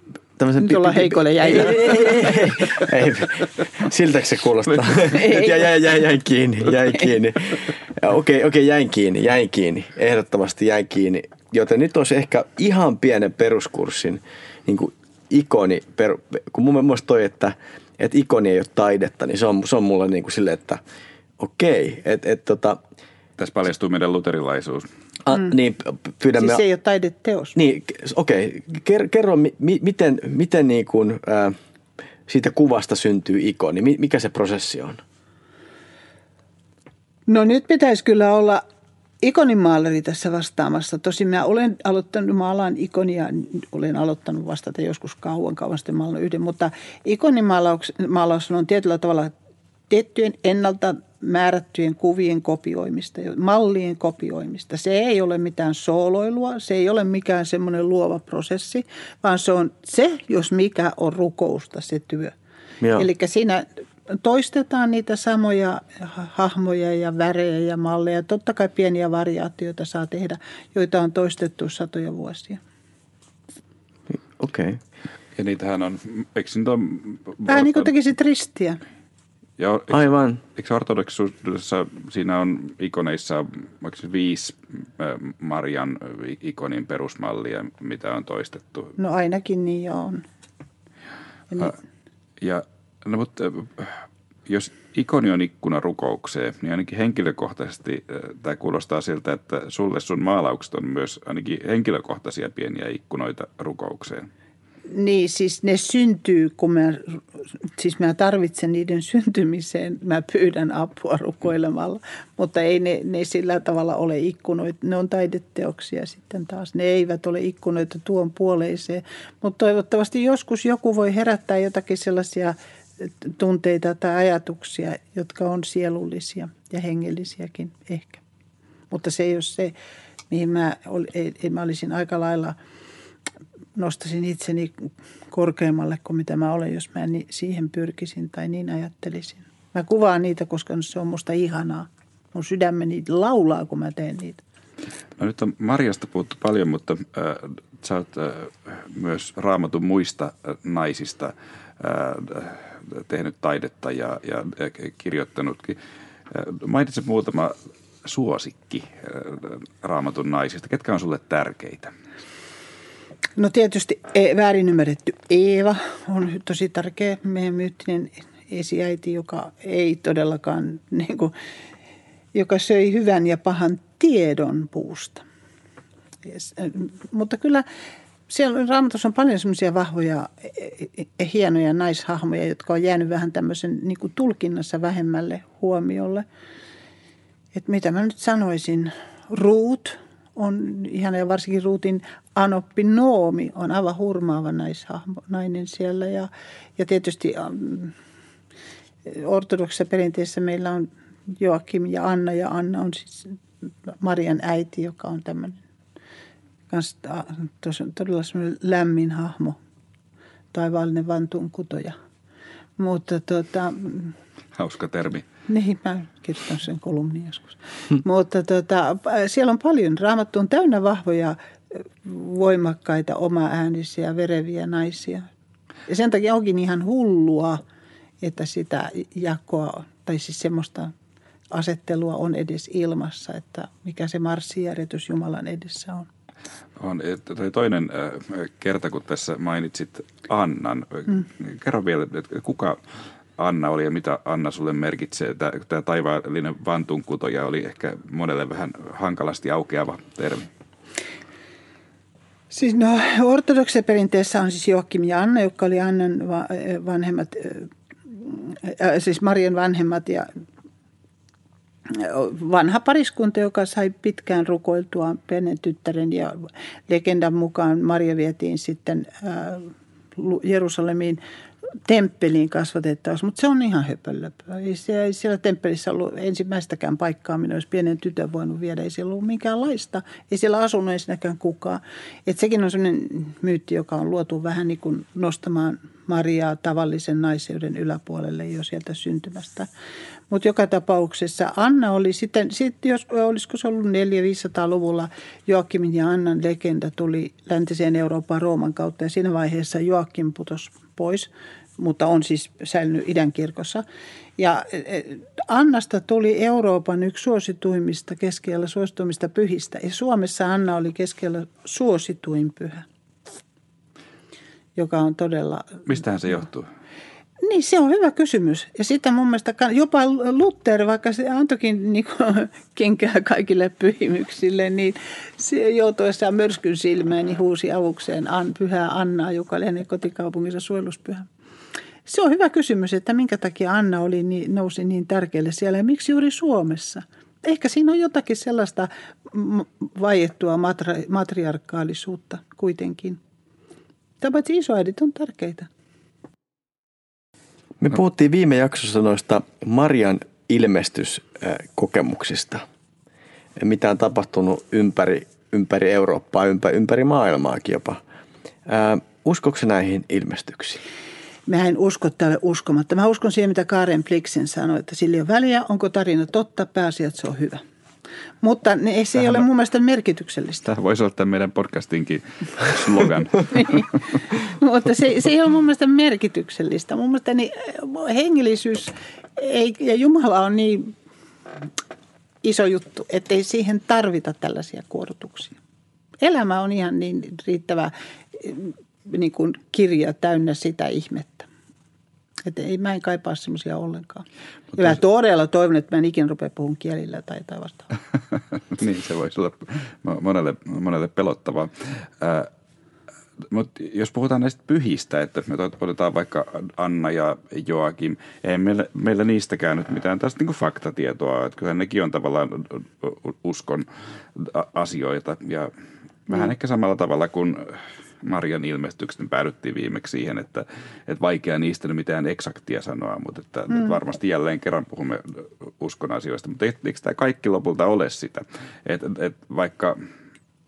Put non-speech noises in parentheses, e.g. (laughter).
tämmöisen... Nyt ollaan heikoille jäillä. Ei, ei, ei, siltäkö se kuulostaa? Ei. Ja jäin, jäin, jäin kiinni, jäin kiinni. Okei, okei, okay, jäin kiinni, jäin kiinni. Ehdottomasti jäin kiinni. Joten nyt olisi ehkä ihan pienen peruskurssin niin kuin ikoni, per, kun mun mielestä toi, että, että ikoni ei ole taidetta, niin se on, se on mulle niin kuin silleen, että okei, että et, tota, tässä paljastuu meidän luterilaisuus. A, mm. Niin, pyydämme... Siis se ei ole taideteos. Niin, okei. Okay. Kerro, mi, miten, miten niin kuin, äh, siitä kuvasta syntyy ikoni? Mikä se prosessi on? No nyt pitäisi kyllä olla ikonimaaleri tässä vastaamassa. Tosin mä olen aloittanut, maalaan ikonia, olen aloittanut vastata joskus kauan, kauan sitten maalannut yhden, mutta ikonimaalaus on tietyllä tavalla tiettyjen ennalta määrättyjen kuvien kopioimista, mallien kopioimista. Se ei ole mitään sooloilua, se ei ole mikään semmoinen luova prosessi, vaan se on se, jos mikä on rukousta se työ. Eli siinä toistetaan niitä samoja hahmoja ja värejä ja malleja. Totta kai pieniä variaatioita saa tehdä, joita on toistettu satoja vuosia. Okei. Okay. Ja niitähän on, eikö niitä on... Vähän niin kuin tekisit ristiä. Ja eikö, Aivan. Eikö ortodoksuudessa siinä on ikoneissa viisi Marian ikonin perusmallia, mitä on toistettu? No ainakin niin on. Ja, niin. ja no, mutta jos ikoni on ikkuna rukoukseen, niin ainakin henkilökohtaisesti tämä kuulostaa siltä, että sulle sun maalaukset on myös ainakin henkilökohtaisia pieniä ikkunoita rukoukseen. Niin, siis ne syntyy, kun mä, siis mä tarvitsen niiden syntymiseen, mä pyydän apua rukoilemalla, mutta ei ne, ne sillä tavalla ole ikkunoita. Ne on taideteoksia sitten taas. Ne eivät ole ikkunoita tuon puoleiseen, mutta toivottavasti joskus joku voi herättää jotakin sellaisia tunteita tai ajatuksia, jotka on sielullisia ja hengellisiäkin ehkä. Mutta se ei ole se, mihin mä, ol, ei, ei, mä olisin aika lailla – nostasin itseni korkeammalle kuin mitä mä olen, jos mä siihen pyrkisin tai niin ajattelisin. Mä kuvaan niitä, koska se on musta ihanaa. Mun sydämeni laulaa, kun mä teen niitä. No nyt on Marjasta puhuttu paljon, mutta äh, sä oot äh, myös raamatun muista äh, naisista äh, tehnyt taidetta ja, ja kirjoittanutkin. Mainitse muutama suosikki raamatun naisista. Ketkä on sulle tärkeitä? No tietysti e, väärin ymmärretty Eeva on tosi tärkeä meidän myyttinen esiäiti, joka ei todellakaan, niin kuin, joka söi hyvän ja pahan tiedon puusta. Yes. Mutta kyllä siellä raamatussa on paljon semmoisia vahvoja, e, e, hienoja naishahmoja, jotka on jäänyt vähän tämmöisen niin kuin tulkinnassa vähemmälle huomiolle. että mitä mä nyt sanoisin, Ruut on ihan ja varsinkin Ruutin Anoppi Noomi on aivan hurmaava naishahmo, nainen siellä. Ja, ja tietysti um, ortodoksissa perinteessä meillä on Joakim ja Anna ja Anna on siis Marian äiti, joka on tämmöinen kans todella semmoinen lämmin hahmo, taivaallinen vantuunkutoja. Mutta tota, Hauska termi. Niin, mä kirjoitan sen kolumnin joskus. (laughs) Mutta tota, siellä on paljon, raamattu on täynnä vahvoja, voimakkaita, oma-äänisiä, vereviä naisia. Ja sen takia onkin ihan hullua, että sitä jakoa, tai siis semmoista asettelua on edes ilmassa, että mikä se marssijärjestys Jumalan edessä on. On. Toi toinen kerta, kun tässä mainitsit Annan. Mm. Kerro vielä, että kuka Anna oli ja mitä Anna sulle merkitsee. Tämä, tämä taivaallinen vantunkutoja oli ehkä monelle vähän hankalasti aukeava termi. Siis no, ortodoksen perinteessä on siis Joakim ja Anna, jotka oli Annan vanhemmat, äh, siis Marian vanhemmat ja vanha pariskunta, joka sai pitkään rukoiltua pienen tyttären ja legendan mukaan Maria vietiin sitten äh, Jerusalemiin temppeliin kasvatettavaksi, mutta se on ihan höpölöpöä. Ei, siellä, ei siellä temppelissä ollut ensimmäistäkään paikkaa, minä olisi pienen tytön voinut viedä. Ei siellä ollut minkäänlaista. Ei siellä asunut ensinnäkään kukaan. Et sekin on sellainen myytti, joka on luotu vähän niin kuin nostamaan Mariaa tavallisen naiseuden yläpuolelle jo sieltä syntymästä. Mutta joka tapauksessa Anna oli sitten, sitten jos, olisiko se ollut 400-500-luvulla Joakimin ja Annan legenda tuli läntiseen Euroopan Rooman kautta ja siinä vaiheessa Joakim putosi pois mutta on siis säilynyt idän kirkossa. Ja e, e, Annasta tuli Euroopan yksi suosituimmista keskellä suosituimmista pyhistä. Ja Suomessa Anna oli keskellä suosituin pyhä, joka on todella... Mistähän se johtuu? Niin, se on hyvä kysymys. Ja sitä mun mielestä jopa Luther, vaikka se antoikin niin (laughs) kenkää kaikille pyhimyksille, niin se joutuessaan myrskyn silmään niin huusi avukseen pyhää Annaa, joka oli hänen kotikaupungissa suojeluspyhä. Se on hyvä kysymys, että minkä takia Anna oli, niin, nousi niin tärkeälle siellä ja miksi juuri Suomessa. Ehkä siinä on jotakin sellaista vaiettua matri, matriarkaalisuutta kuitenkin. Tämä paitsi isoäidit on tärkeitä. Me puhuttiin viime jaksossa noista Marian ilmestyskokemuksista. Mitä on tapahtunut ympäri, ympäri Eurooppaa, ympäri, ympäri maailmaakin jopa. Uskoiko näihin ilmestyksiin? Mä en usko tälle uskomatta. Mä uskon siihen, mitä Karen Pliksen sanoi, että sillä ei ole väliä, onko tarina totta, pääsi, että se on hyvä. Mutta ne, se ei Tähän ole mun mielestä merkityksellistä. Tämä voisi olla tämän meidän podcastinkin slogan. (laughs) niin. Mutta se, se ei ole mun mielestä merkityksellistä. Mun mielestä niin, hengellisyys ei, ja Jumala on niin iso juttu, ettei siihen tarvita tällaisia kuorotuksia. Elämä on ihan niin riittävä niin kuin kirja täynnä sitä ihmettä. Että ei, mä en kaipaa semmoisia ollenkaan. Mutta ja mä todella toivon, että mä en ikinä rupea puhun kielillä tai jotain vastaavaa. (laughs) niin, se voisi olla monelle, monelle pelottavaa. Äh, mutta jos puhutaan näistä pyhistä, että me otetaan vaikka Anna ja Joakim, ei meillä, meillä niistäkään nyt mitään tästä niin faktatietoa, että kyllä nekin on tavallaan uskon asioita ja vähän mm. ehkä samalla tavalla kuin Marian ilmestykset niin päädyttiin viimeksi siihen, että, että vaikea niistä nyt mitään eksaktia sanoa, mutta että, mm. että varmasti jälleen kerran puhumme uskon asioista. Mutta eikö tämä kaikki lopulta ole sitä? Että, että vaikka,